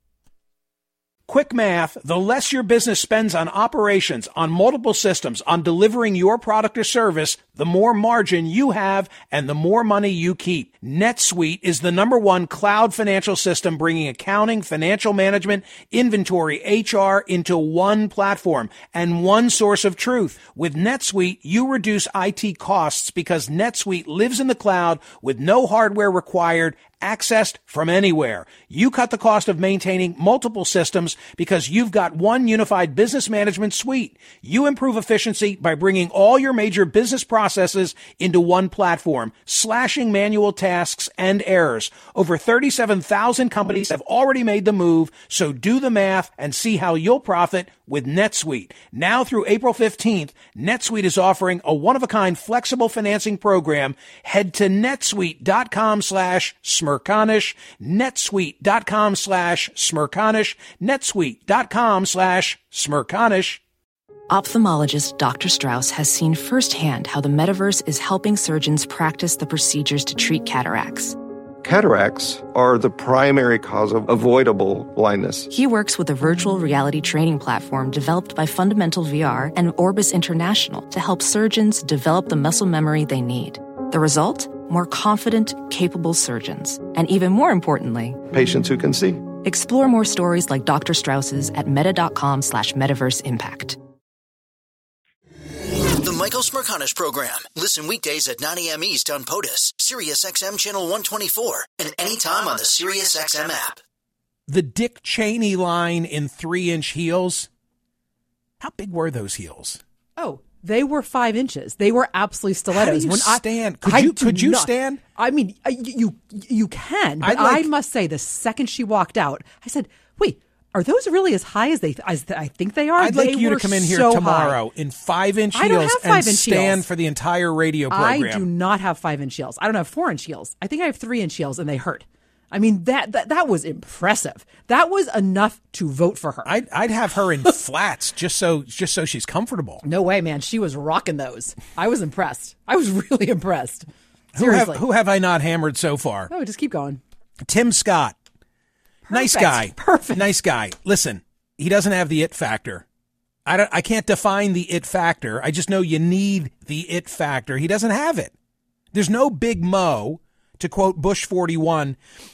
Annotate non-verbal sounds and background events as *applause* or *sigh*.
Quick math, the less your business spends on operations, on multiple systems, on delivering your product or service, the more margin you have and the more money you keep. NetSuite is the number one cloud financial system bringing accounting, financial management, inventory, HR into one platform and one source of truth. With NetSuite, you reduce IT costs because NetSuite lives in the cloud with no hardware required accessed from anywhere. You cut the cost of maintaining multiple systems because you've got one unified business management suite. You improve efficiency by bringing all your major business processes into one platform, slashing manual tasks and errors. Over 37,000 companies have already made the move, so do the math and see how you'll profit with NetSuite. Now through April 15th, NetSuite is offering a one-of-a-kind flexible financing program. Head to netsuite.com slash smerconish, netsuite.com slash smerconish, netsuite.com slash smerconish. Ophthalmologist Dr. Strauss has seen firsthand how the metaverse is helping surgeons practice the procedures to treat cataracts. Cataracts are the primary cause of avoidable blindness. He works with a virtual reality training platform developed by Fundamental VR and Orbis International to help surgeons develop the muscle memory they need. The result? More confident, capable surgeons. And even more importantly, patients who can see. Explore more stories like Dr. Strauss's at meta.com slash metaverse impact. The Michael Smerconish Program. Listen weekdays at 9 a.m. East on POTUS, SiriusXM Channel 124, and anytime on the SiriusXM app. The Dick Cheney line in three inch heels. How big were those heels? Oh, they were five inches. They were absolutely stilettos. How do you when stand? I, could I you could you not- stand? I mean, you you can, but like- I must say, the second she walked out, I said, "Wait, are those really as high as they as I think they are?" I'd like They you to come in here so tomorrow high. in five inch heels have and five-inch stand heels. for the entire radio program. I do not have five inch heels. I don't have four inch heels. I think I have three inch heels, and they hurt. I mean that that that was impressive. That was enough to vote for her. I'd, I'd have her in *laughs* flats just so just so she's comfortable. no way, man. She was rocking those. I was impressed. I was *laughs* really impressed. Who have, Seriously. who have I not hammered so far? Oh, just keep going. Tim Scott. Nice guy. Perfect. Nice guy. Listen, he doesn't have the it factor. I don't I can't define the it factor. I just know you need the it factor. He doesn't have it. There's no big mo to quote Bush 41